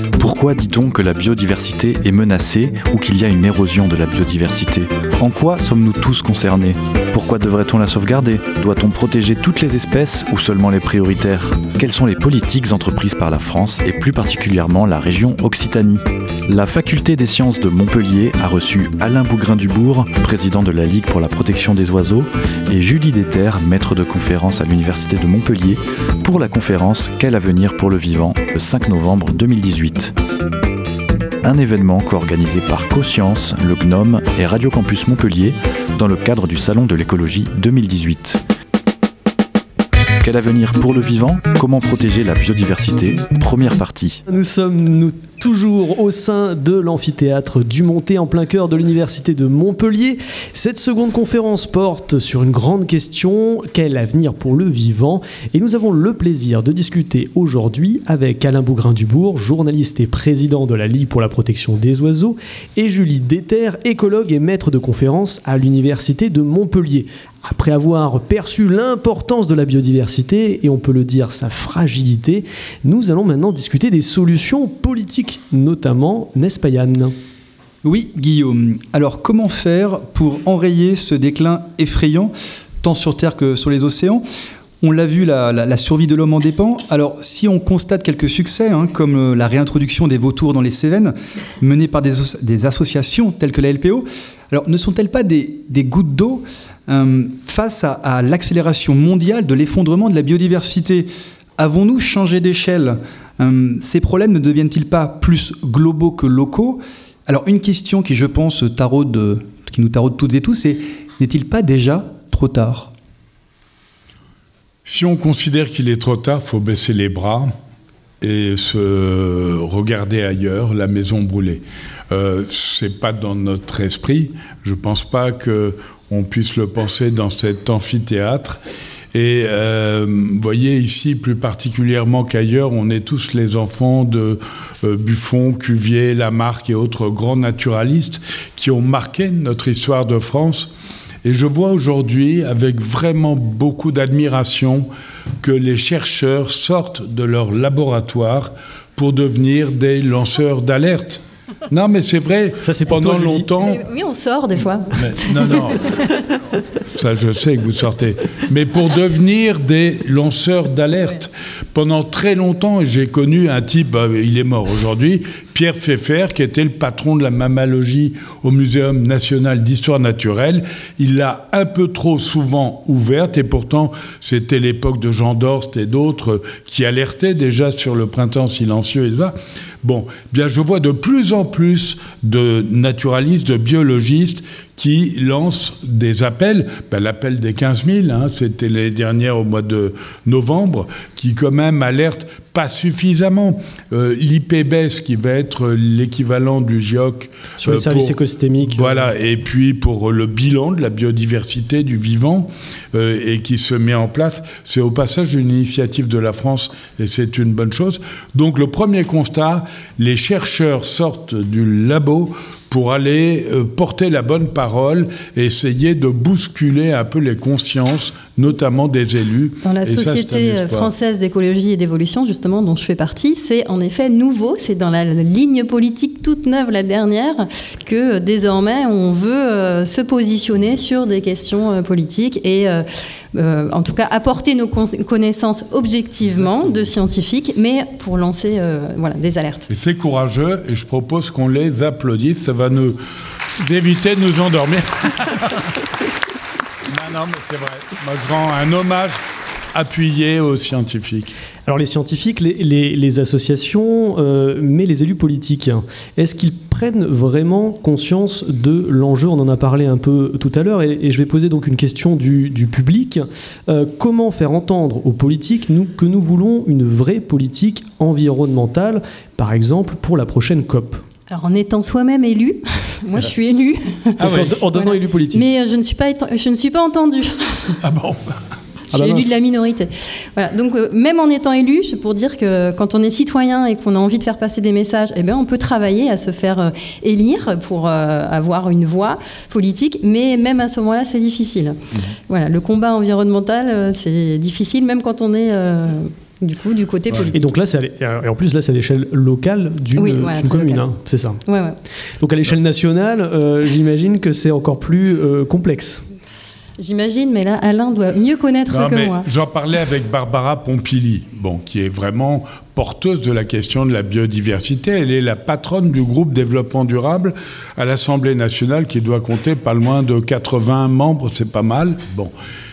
Pourquoi dit-on que la biodiversité est menacée ou qu'il y a une érosion de la biodiversité? En quoi sommes-nous tous concernés? Pourquoi devrait-on la sauvegarder? Doit-on protéger toutes les espèces ou seulement les prioritaires? Quelles sont les politiques entreprises par la France et plus particulièrement la région Occitanie? La faculté des sciences de Montpellier a reçu Alain Bougrain-Dubourg, président de la Ligue pour la protection des oiseaux, et Julie Déter, maître de conférence à l'Université de Montpellier, pour la conférence Quel avenir pour le vivant le 5 novembre 2018 un événement co-organisé par CoScience, le GNOME et Radio Campus Montpellier dans le cadre du Salon de l'écologie 2018. Quel avenir pour le vivant? Comment protéger la biodiversité? Première partie. Nous sommes nous toujours au sein de l'amphithéâtre du Monté en plein cœur de l'université de Montpellier. Cette seconde conférence porte sur une grande question, quel avenir pour le vivant? Et nous avons le plaisir de discuter aujourd'hui avec Alain Bougrain-Dubourg, journaliste et président de la Ligue pour la protection des oiseaux, et Julie Déter, écologue et maître de conférence à l'université de Montpellier. Après avoir perçu l'importance de la biodiversité et on peut le dire sa fragilité, nous allons maintenant discuter des solutions politiques notamment, n'est-ce Oui, Guillaume. Alors comment faire pour enrayer ce déclin effrayant, tant sur Terre que sur les océans? On l'a vu, la, survie de l'homme en dépend. Alors, si on constate quelques succès, hein, comme euh, la réintroduction des vautours dans les Cévennes, menée par des, associations telles que la LPO, alors ne sont-elles pas des, gouttes d'eau euh, face à l'accélération mondiale de l'effondrement de la biodiversité? Avons-nous changé d'échelle? Euh, ces problèmes ne deviennent-ils pas plus globaux que locaux? Alors une question qui, je pense, taraude, qui nous taraude toutes et tous, c'est n'est-il pas déjà trop tard? Si on considère qu'il est trop tard, faut baisser les bras et se regarder ailleurs, la maison brûlée. Euh, c'est pas dans notre esprit. Je pense pas que on puisse le penser dans cet amphithéâtre. Et euh, vous voyez ici, plus particulièrement qu'ailleurs, on est tous les enfants de euh, Buffon, Cuvier, Lamarck et autres grands naturalistes qui ont marqué notre histoire de France. Et je vois aujourd'hui, avec vraiment beaucoup d'admiration, que les chercheurs sortent de leur laboratoire pour devenir des lanceurs d'alerte. Non, mais c'est vrai. Ça, c'est pendant longtemps. Oui, on sort des fois. non, non. Ça, je sais que vous sortez. Mais pour devenir des lanceurs d'alerte. Pendant très longtemps, j'ai connu un type, bah, il est mort aujourd'hui, Pierre Pfeffer, qui était le patron de la mammalogie au Muséum national d'histoire naturelle. Il l'a un peu trop souvent ouverte, et pourtant, c'était l'époque de Jean Dorst et d'autres qui alertaient déjà sur le printemps silencieux et ça. Bon, bien, je vois de plus en plus de naturalistes, de biologistes qui lancent des appels. Ben, L'appel des 15 000, hein, c'était les dernières au mois de novembre, qui quand même alertent pas suffisamment. Euh, L'IPBES, qui va être l'équivalent du GIOC. Sur les euh, services écosystémiques. Voilà, et puis pour le bilan de la biodiversité du vivant, euh, et qui se met en place, c'est au passage une initiative de la France, et c'est une bonne chose. Donc le premier constat, les chercheurs sortent du labo pour aller euh, porter la bonne parole et essayer de bousculer un peu les consciences, notamment des élus. Dans la Société française d'écologie et d'évolution, justement, dont je fais partie, c'est en effet nouveau, c'est dans la ligne politique toute neuve, la dernière, que euh, désormais on veut euh, se positionner sur des questions politiques et euh, en tout cas apporter nos connaissances objectivement de scientifiques, mais pour lancer euh, voilà, des alertes. Et c'est courageux et je propose qu'on les applaudisse, ça va nous éviter de nous endormir. non, mais c'est vrai. Moi, je rends un hommage appuyé aux scientifiques. Alors les scientifiques, les, associations, euh, mais les élus politiques, est-ce qu'ils prennent vraiment conscience de l'enjeu? On en a parlé un peu tout à l'heure, et, je vais poser donc une question du, public. Euh, comment faire entendre aux politiques que nous voulons une vraie politique environnementale, par exemple pour la prochaine COP? Alors en étant soi-même élu, moi je suis élu. Ah en, devenant élu politique. Mais euh, je ne suis pas, je ne suis pas entendu. Ah bon je suis ah bah élu de la minorité. Voilà. Donc, euh, même en étant élu, c'est pour dire que quand on est citoyen et qu'on a envie de faire passer des messages, eh bien, on peut travailler à se faire euh, élire pour euh, avoir une voix politique, mais même à ce moment-là, c'est difficile. Mhm. Voilà, le combat environnemental, c'est difficile, même quand on est du coup, du côté politique. Et donc là, et en plus, là, c'est à l'échelle locale d'une commune, hein, c'est ça. Ouais, ouais. Donc à l'échelle nationale, euh, j'imagine que c'est encore plus euh, complexe. J'imagine, mais là, Alain doit mieux connaître que moi. J'en parlais avec Barbara Pompili, bon, qui est vraiment porteuse de la question de la biodiversité. Elle est la patronne du groupe développement durable à l'Assemblée nationale, qui doit compter pas loin de 80 membres, c'est pas mal. Bon.